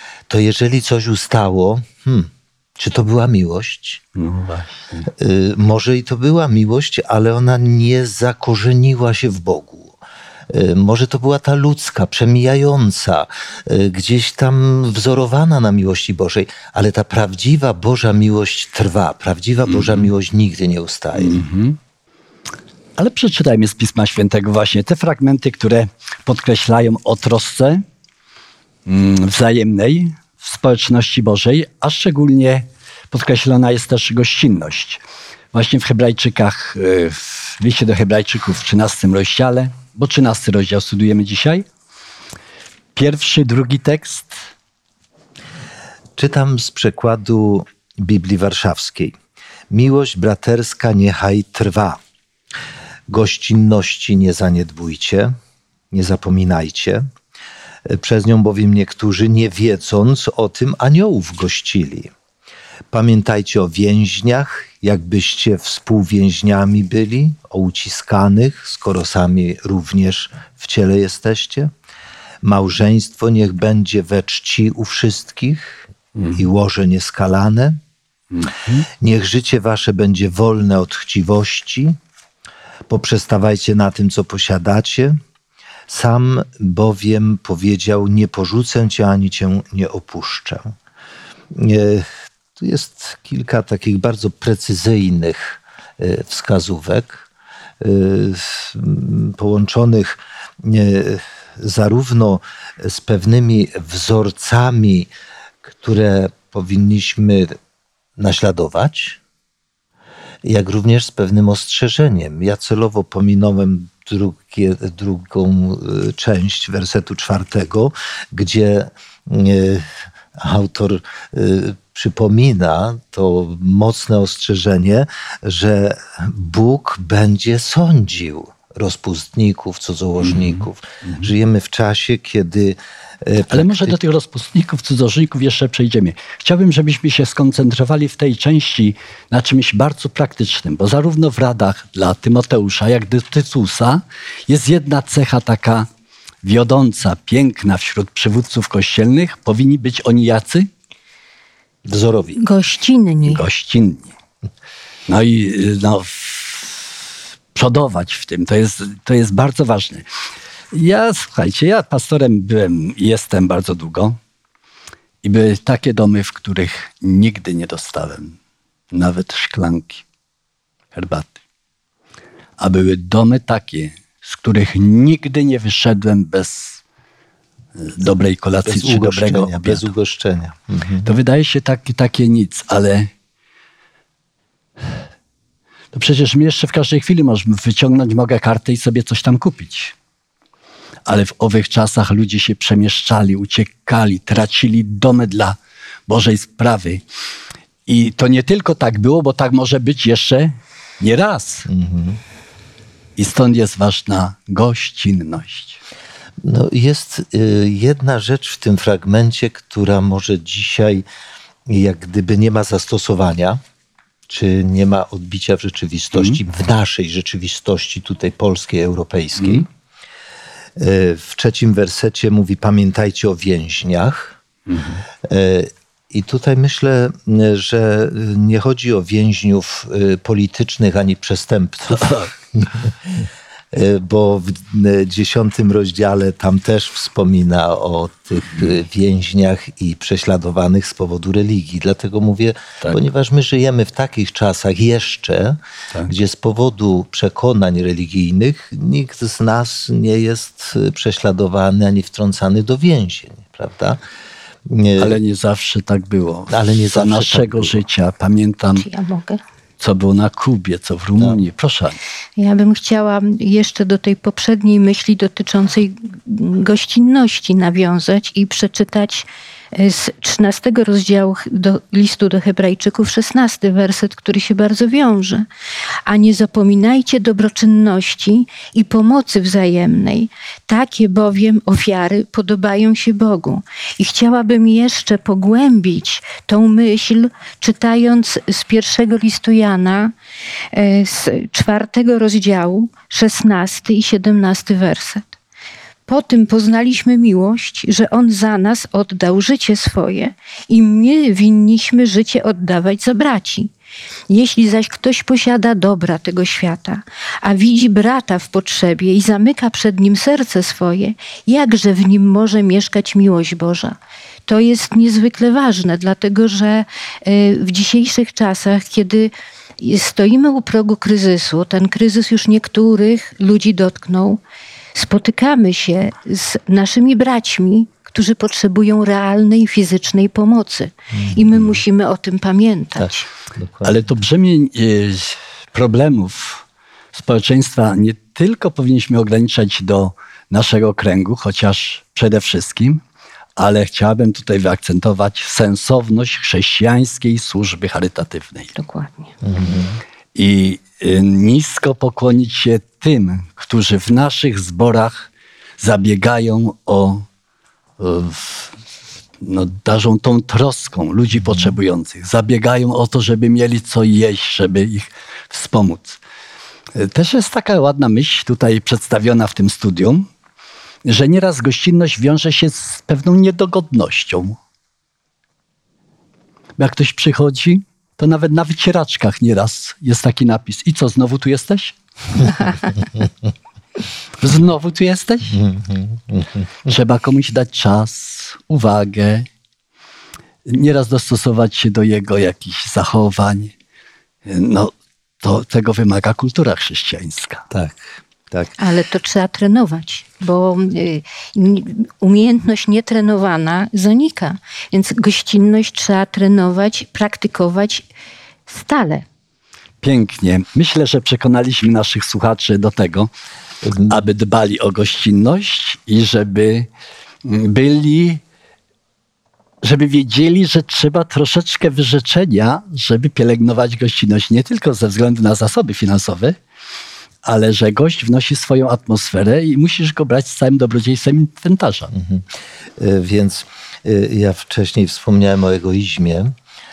to jeżeli coś ustało, hmm, czy to była miłość? No właśnie. Y, Może i to była miłość, ale ona nie zakorzeniła się w Bogu. Y, Może to była ta ludzka, przemijająca, y, gdzieś tam wzorowana na miłości Bożej, ale ta prawdziwa Boża miłość trwa. Prawdziwa Boża miłość nigdy nie ustaje. Ale przeczytajmy z Pisma Świętego właśnie te fragmenty, które podkreślają o trosce mm, wzajemnej w społeczności Bożej, a szczególnie podkreślona jest też gościnność. Właśnie w Hebrajczykach, y, w liście do Hebrajczyków w 13 rozdziale, bo 13 rozdział studujemy dzisiaj. Pierwszy, drugi tekst. Czytam z przekładu Biblii Warszawskiej. Miłość braterska niechaj trwa. Gościnności nie zaniedbujcie, nie zapominajcie. Przez nią bowiem niektórzy, nie wiedząc o tym, aniołów gościli. Pamiętajcie o więźniach, jakbyście współwięźniami byli, o uciskanych, skoro sami również w ciele jesteście. Małżeństwo niech będzie we czci u wszystkich i łoże nieskalane. Niech życie wasze będzie wolne od chciwości. Poprzestawajcie na tym, co posiadacie. Sam bowiem powiedział: Nie porzucę cię ani cię nie opuszczę. E, Tu jest kilka takich bardzo precyzyjnych e, wskazówek, e, połączonych zarówno z pewnymi wzorcami, które powinniśmy naśladować, jak również z pewnym ostrzeżeniem. Ja celowo pominąłem drugie, drugą y, część wersetu czwartego, gdzie y, autor y, przypomina to mocne ostrzeżenie, że Bóg będzie sądził rozpustników, cudzołożników. Żyjemy w czasie, kiedy y, Ale może do tych rozpustników, cudzoziemców jeszcze przejdziemy. Chciałbym, żebyśmy się skoncentrowali w tej części na czymś bardzo praktycznym, bo zarówno w radach dla Tymoteusza, jak do Tytusa jest jedna cecha taka wiodąca, piękna wśród przywódców kościelnych. Powinni być oni jacy? wzorowi. Gościnni. Gościnni. No i y, no, przodować w tym, to jest, to jest bardzo ważne. Ja, słuchajcie, ja pastorem byłem i jestem bardzo długo i były takie domy, w których nigdy nie dostałem nawet szklanki herbaty. A były domy takie, z których nigdy nie wyszedłem bez y, dobrej kolacji Bez czy dobrego obiadu. Bez ugoszczenia. Mhm. To wydaje się takie, takie nic, ale to przecież mi jeszcze w każdej chwili możemy wyciągnąć mogę kartę i sobie coś tam kupić. Ale w owych czasach ludzie się przemieszczali, uciekali, tracili domy dla Bożej sprawy. I to nie tylko tak było, bo tak może być jeszcze nie raz. I stąd jest ważna gościnność. No, jest y, jedna rzecz w tym fragmencie, która może dzisiaj, jak gdyby nie ma zastosowania, czy nie ma odbicia w rzeczywistości, w naszej rzeczywistości tutaj polskiej, europejskiej. Y, W trzecim wersecie mówi: Pamiętajcie o więźniach. Y, I tutaj myślę, że nie chodzi o więźniów y, politycznych ani przestępców. Y, Bo w dziesiątym rozdziale tam też wspomina o tych y, więźniach i prześladowanych z powodu religii. Dlatego mówię, Tak. ponieważ my żyjemy w takich czasach jeszcze, Tak. gdzie z powodu przekonań religijnych nikt z nas nie jest y, prześladowany ani wtrącany do więzień, prawda? Nie- Ale nie zawsze tak było. Ale nie Za zawsze tak naszego było. życia pamiętam, Czy ja mogę? Co było na Kubie, co w Rumunii. Proszę. Aniu. Ja bym chciała jeszcze do tej poprzedniej myśli dotyczącej gościnności nawiązać i przeczytać z 13 rozdziału do, listu do Hebrajczyków, 16 werset, który się bardzo wiąże. A nie zapominajcie dobroczynności i pomocy wzajemnej. Takie bowiem ofiary podobają się Bogu. I chciałabym jeszcze pogłębić tą myśl, czytając z pierwszego listu Jana, e, z czwartego rozdziału, 16 i 17 werset. Po tym poznaliśmy miłość, że On za nas oddał życie swoje i my winniśmy życie oddawać za braci. Jeśli zaś ktoś posiada dobra tego świata, a widzi brata w potrzebie i zamyka przed nim serce swoje, jakże w nim może mieszkać miłość Boża? To jest niezwykle ważne, dlatego że y, w dzisiejszych czasach, kiedy stoimy u progu kryzysu, ten kryzys już niektórych ludzi dotknął, spotykamy się z naszymi braćmi, którzy potrzebują realnej fizycznej pomocy. I my musimy o tym pamiętać. Tak. Ale to brzemień y, problemów społeczeństwa nie tylko powinniśmy ograniczać do naszego kręgu, chociaż przede wszystkim, ale chciałabym tutaj wyakcentować sensowność chrześcijańskiej służby charytatywnej. Dokładnie. I y, nisko pokłonić się tym, którzy w naszych zborach zabiegają o, w- no, darzą tą troską ludzi potrzebujących. Zabiegają o to, żeby mieli co jeść, żeby ich wspomóc. Y, Też jest taka ładna myśl tutaj przedstawiona w tym studium, że nieraz gościnność wiąże się z pewną niedogodnością. Jak ktoś przychodzi, to nawet na wycieraczkach nieraz jest taki napis. I co, znowu tu jesteś? znowu tu jesteś? Trzeba komuś dać czas, uwagę, nieraz dostosować się do jego jakichś zachowań. No, to tego wymaga kultura chrześcijańska. Tak, tak. Ale to trzeba trenować, bo y, umiejętność nietrenowana zanika. Więc gościnność trzeba trenować, praktykować stale. Pięknie. Myślę, że przekonaliśmy naszych słuchaczy do tego, aby dbali o gościnność i żeby mm, byli, żeby wiedzieli, że trzeba troszeczkę wyrzeczenia, żeby pielęgnować gościnność nie tylko ze względu na zasoby finansowe, ale że gość wnosi swoją atmosferę i musisz go brać z całym dobrodziejstwem inwentarza. Y, Więc y, ja wcześniej wspomniałem o egoizmie.